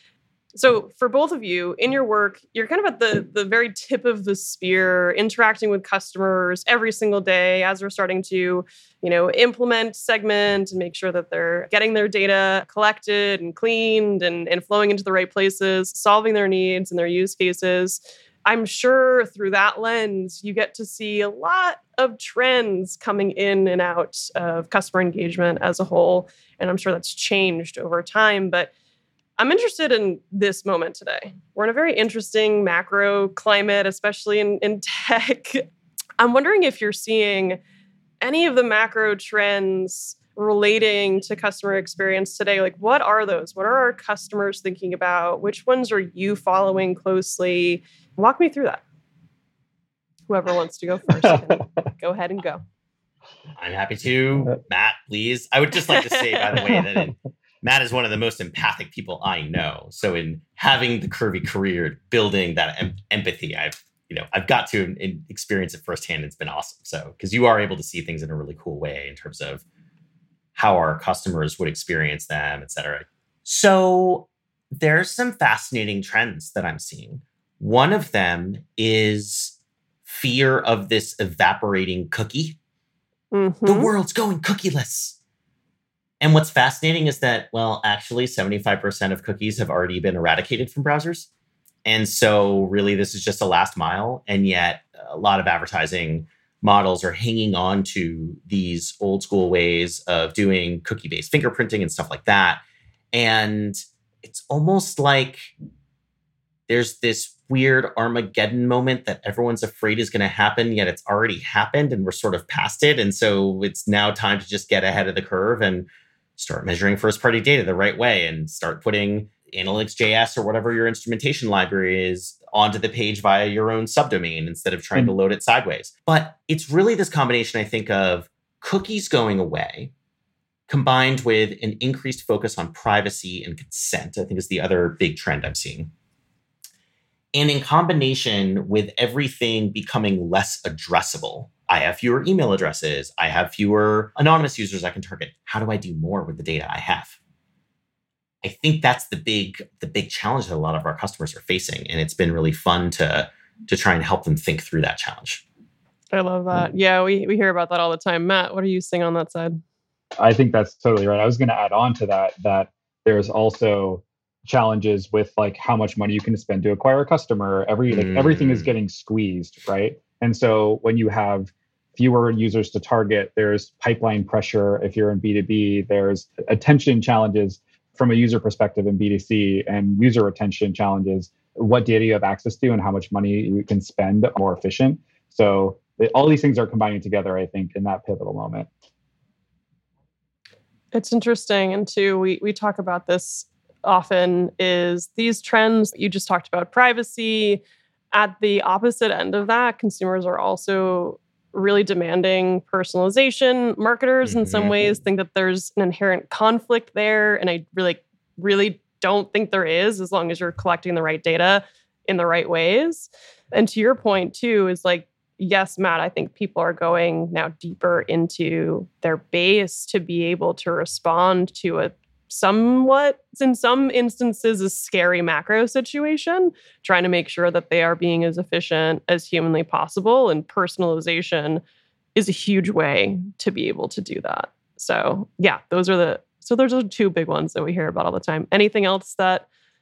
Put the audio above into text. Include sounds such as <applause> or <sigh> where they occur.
So for both of you in your work, you're kind of at the the very tip of the spear, interacting with customers every single day as we're starting to, you know, implement segment and make sure that they're getting their data collected and cleaned and, and flowing into the right places, solving their needs and their use cases. I'm sure through that lens, you get to see a lot of trends coming in and out of customer engagement as a whole. And I'm sure that's changed over time. But I'm interested in this moment today. We're in a very interesting macro climate, especially in, in <laughs> tech. I'm wondering if you're seeing any of the macro trends relating to customer experience today. Like, what are those? What are our customers thinking about? Which ones are you following closely? Walk me through that. Whoever wants to go first, <laughs> go ahead and go. I'm happy to. Uh, Matt, please. I would just like to say, by the way, that in <laughs> Matt is one of the most empathic people I know. So in having the curvy career, building that em- empathy, I've you know I've got to in, experience it firsthand. It's been awesome. So because you are able to see things in a really cool way in terms of how our customers would experience them, et cetera. So there's some fascinating trends that I'm seeing. One of them is fear of this evaporating cookie Mhm. the world's going cookieless. And what's fascinating is that, well, actually, 75% of cookies have already been eradicated from browsers. And so, really, this is just a last mile. And yet, a lot of advertising models are hanging on to these old school ways of doing cookie based fingerprinting and stuff like that. And it's almost like there's this weird Armageddon moment that everyone's afraid is going to happen, yet it's already happened and we're sort of past it. And so it's now time to just get ahead of the curve and start measuring first party data the right way and start putting Analytics.js or whatever your instrumentation library is onto the page via your own subdomain instead of trying to mm. load it sideways. But it's really this combination, I think, of cookies going away combined with an increased focus on privacy and consent, I think is the other big trend I'm seeing. And in combination with everything becoming less addressable, I have fewer email addresses, I have fewer anonymous users I can target. How do I do more with the data I have? I think that's the big the big challenge that a lot of our customers are facing, and it's been really fun to to try and help them think through that challenge. I love that. Yeah, we, we hear about that all the time. Matt, what are you seeing on that side? I think that's totally right. I was going to add on to that that there's also challenges with like how much money you can spend to acquire a customer. Every like everything is Mm. getting squeezed, right? And so when you have fewer users to target, there's pipeline pressure if you're in B2B, there's attention challenges from a user perspective in B2C and user retention challenges. What data you have access to and how much money you can spend more efficient. So all these things are combining together, I think, in that pivotal moment. It's interesting. And too, we, we talk about this often is these trends you just talked about privacy. At the opposite end of that, consumers are also really demanding personalization. Marketers, in some Mhm. ways, think that there's an inherent conflict there. And I really, really don't think there is as long as you're collecting the right data in the right ways. And to your point, too, is like, yes, Matt, I think people are going now deeper into their base to be able to respond to a somewhat, in some instances, a scary macro situation, trying to make sure that they are being as efficient as humanly possible. And personalization is a huge way to be able to do that. So, yeah, those are the so those are two big ones that we hear about all the time. Anything else that